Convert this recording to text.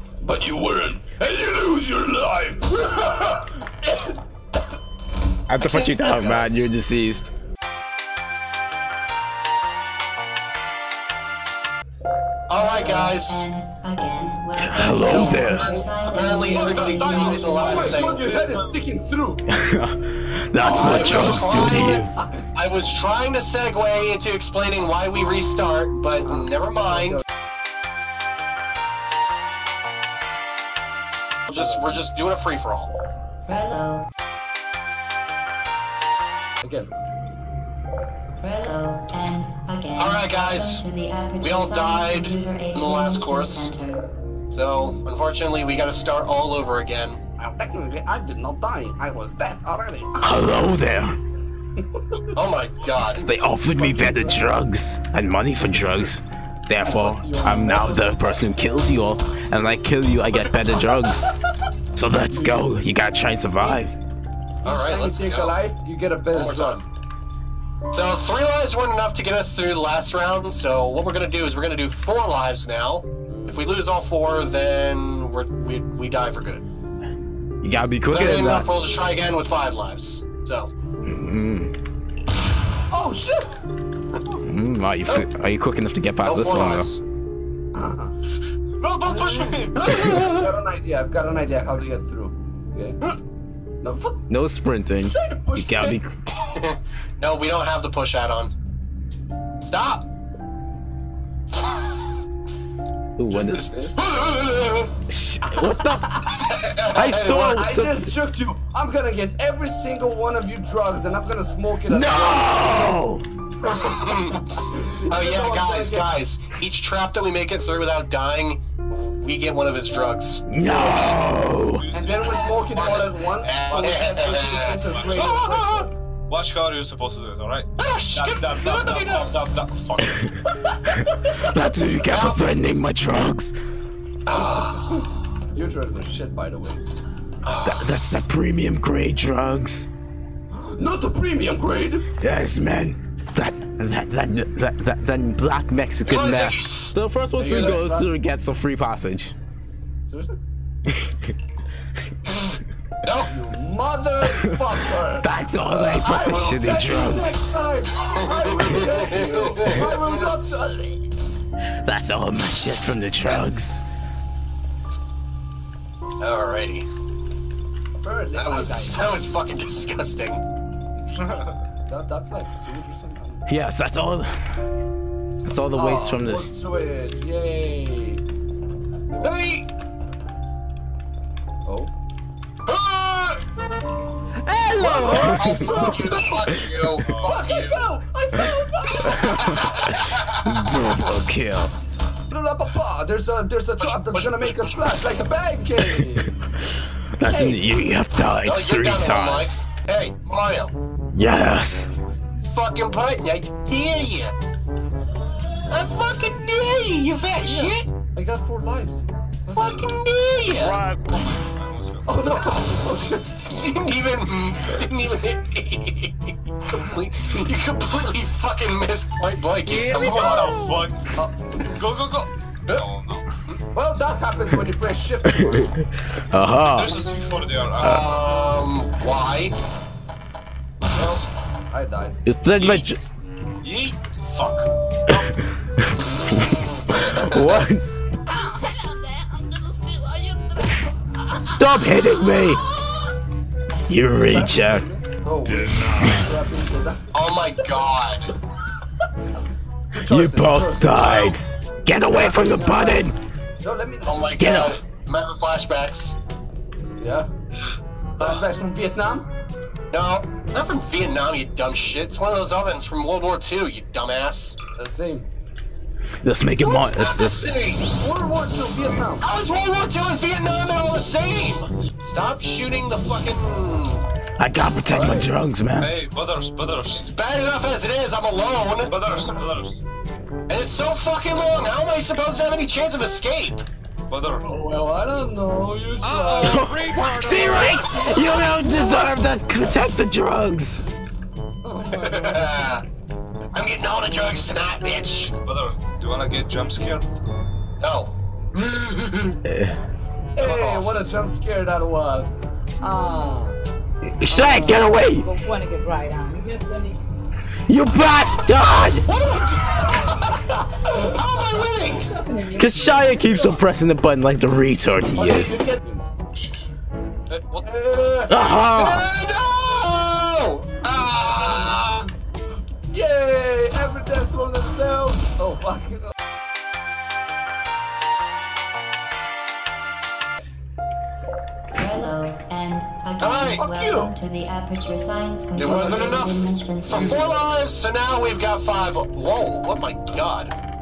But you weren't, and you lose your life. I have to put you down, man. You're deceased. All right, guys. And again, welcome. Hello there. Apparently, everybody needed the last my God, your head is sticking through. That's what drugs do to you. I was trying to segue into explaining why we restart, but never mind. Just we're just doing a free for all. Hello. Again. Hello. And again. All right, guys. Welcome to the Aperture We all died in the last course. So unfortunately, we got to start all over again. Well, technically, I did not die. I was dead already. Hello there. Oh my god. They offered me better drugs and money for drugs. Therefore, I'm now the person who kills you all. And when I kill you, I get better drugs. So let's go. You gotta try and survive. All right, Time let's take go. a life, you get a better One more drug. So three lives weren't enough to get us through the last round. So what we're gonna do is we're gonna do four lives now. If we lose all four, then we're, we we die for good. You gotta be quicker Then than enough, that. we'll just try again with five lives. So Mm, Oh shit! mm, are, you fi- are you quick enough to get past no this one? Uh-huh. No, don't push me! I've got an idea. I've got an idea how to get through. Okay. No, fuck. No sprinting. Try to push You gotta me. be. no, we don't have the push add-on. Stop. Ooh, when Just this. What the? I saw. I some- just shook you. I'm gonna get every single one of you drugs, and I'm gonna smoke it. at No! Oh yeah, guys, guys. Each trap that we make it through without dying, we get one of his drugs. No! And then we smoke it all at once, so we can push this into. Watch how you're supposed to do it, alright? Ah, shit. Dab, dab, dab, dab, dab, dab, dab. Fuck. That's what you get for threatening my drugs. Your drugs are shit, by the way. That, that's the premium grade drugs. Not the premium grade. Yes, man. That that that that that, that black Mexican Guys, man. So the first one Are you who gonna goes try? through gets a free passage. Seriously? No. You motherfucker! That's all they for I the shitty drugs. I will get you. I will not. That's all my shit from the drugs. Alrighty. Apparently, That was that was fucking disgusting. That, that's like sewage or something. Yes, that's all. That's all the waste Oh, from this. Sewage, yay! Hey! Oh. Ah! Hello. Fuck you! Fuck you! Fuck you! fell! I fell! Double kill. There's a there's a trap that's gonna make a splash like a pancake. That's you. You have died you're three down to one times. Hey, Mario. Yes. Fucking button, I dare you. I fucking dare you, you fat shit. I got four lives. Fucking dare you. I almost. Oh no! Oh! You didn't even didn't even hit me. Complete, you completely fucking missed point blank. You What the fuck? Go, go, go! No, no. Well, that happens when you press shift too much. Aha. There's a C4 there. Uh, Um, why? I died. It's dead my. j- yeet. Fuck. What? Stop hitting me! You reject. Oh, crap. Oh my god. You both died. Get away from the button! No, let me. Oh my Get god. Remember flashbacks? Yeah. Flashbacks from Vietnam. No, not from Vietnam, you dumb shit. It's one of those ovens from World War II, you dumbass. The same. Let's make it more. It's Let's the just. same. World War II, Vietnam. How is World War II and Vietnam all the same? Stop shooting the fucking. I gotta protect my drugs, man. Hey, butters, butters. Bad enough as it is, I'm alone. Butters, butters. And it's so fucking long. How am I supposed to have any chance of escape? Butter. Well, I don't know. You try. See, right? You don't deserve to protect the drugs. I'm getting all the drugs tonight, bitch. Butter, do you wanna get jump scared? No. Hey, what a jump scare that was. Ah. Shaq, get away! Don't want to get right on. You get any? You bastard! What am I How am I winning? Cause Shia keeps on pressing the button like the retard he is. You what? Aha! No! Ah! Yay! Every death throw themselves. Oh fuck. Fuck welcome you. to the Aperture Science It wasn't enough. For four lives, so now we've got five. Whoa, oh my god.